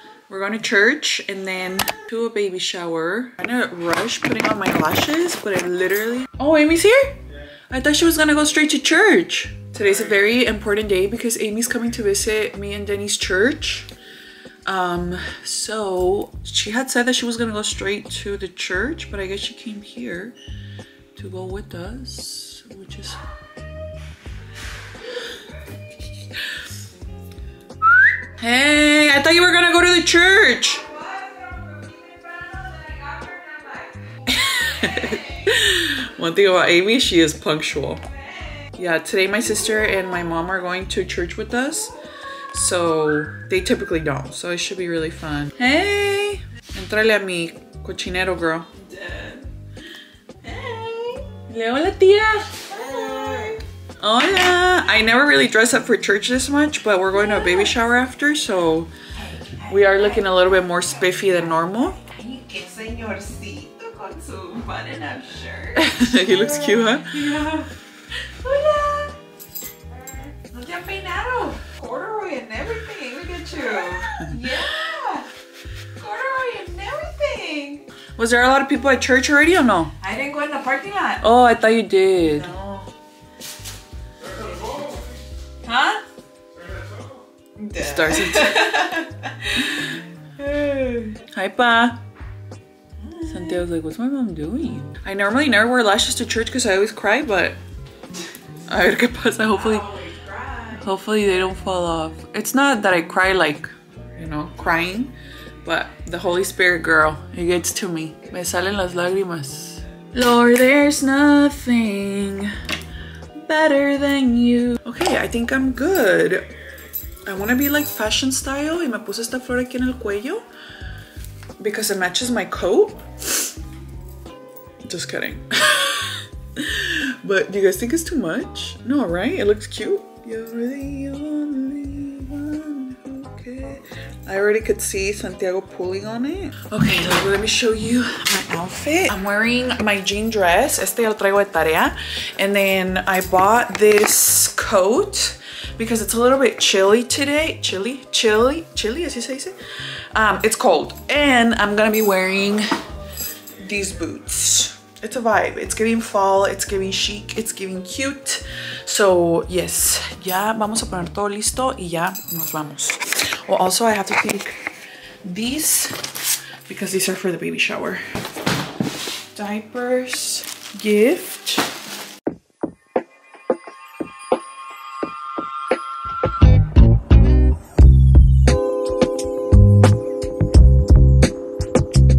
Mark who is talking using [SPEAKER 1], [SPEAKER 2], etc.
[SPEAKER 1] We're going to church and then to a baby shower. I'm gonna rush putting on my lashes, but I literally... Oh, Amy's here? I thought she was gonna go straight to church. Today's a very important day because Amy's coming to visit me and Denny's church. Um, so she had said that she was gonna go straight to the church, but I guess she came here to go with us, which is Hey, I thought you were gonna go to the church. One thing about Amy, she is punctual. Yeah, today my sister and my mom are going to church with us. So they typically don't. So it should be really fun. Hey, entrale a mi cochinero girl. Hey, hola tía. Oh yeah. I never really dress up for church this much, but we're going to a baby shower after, so we are looking a little bit more spiffy than normal. he looks cute, huh?
[SPEAKER 2] Yeah. Hola. No te peinado. Corduroy and everything. Look at you. Yeah. Corduroy and everything.
[SPEAKER 1] Was there a lot of people at church already or no?
[SPEAKER 2] I didn't go in the parking lot.
[SPEAKER 1] Oh, I thought you did.
[SPEAKER 2] No.
[SPEAKER 1] Stars Hi, Pa. Santiago's like, what's my mom doing? I normally never wear lashes to church because I always cry, but I qué pasa. Hopefully, hopefully they don't fall off. It's not that I cry like, you know, crying, but the Holy Spirit girl, it gets to me. Me salen las lágrimas. Lord, there's nothing better than you. Okay, I think I'm good. I want to be like fashion style y me puse esta flor aquí en el cuello because it matches my coat. Just kidding. but do you guys think it's too much? No, right? It looks cute. Cares. I already could see Santiago pulling on it. Okay, let me show you my outfit. I'm wearing my jean dress. Este lo traigo de tarea. And then I bought this coat because it's a little bit chilly today. Chilly? Chilly? Chilly, as you say it? Um, it's cold. And I'm gonna be wearing these boots. It's a vibe. It's giving fall, it's giving chic, it's giving cute. So, yes, ya vamos a poner todo listo y ya nos vamos. Well, also I have to take these because these are for the baby shower. Diapers, gift,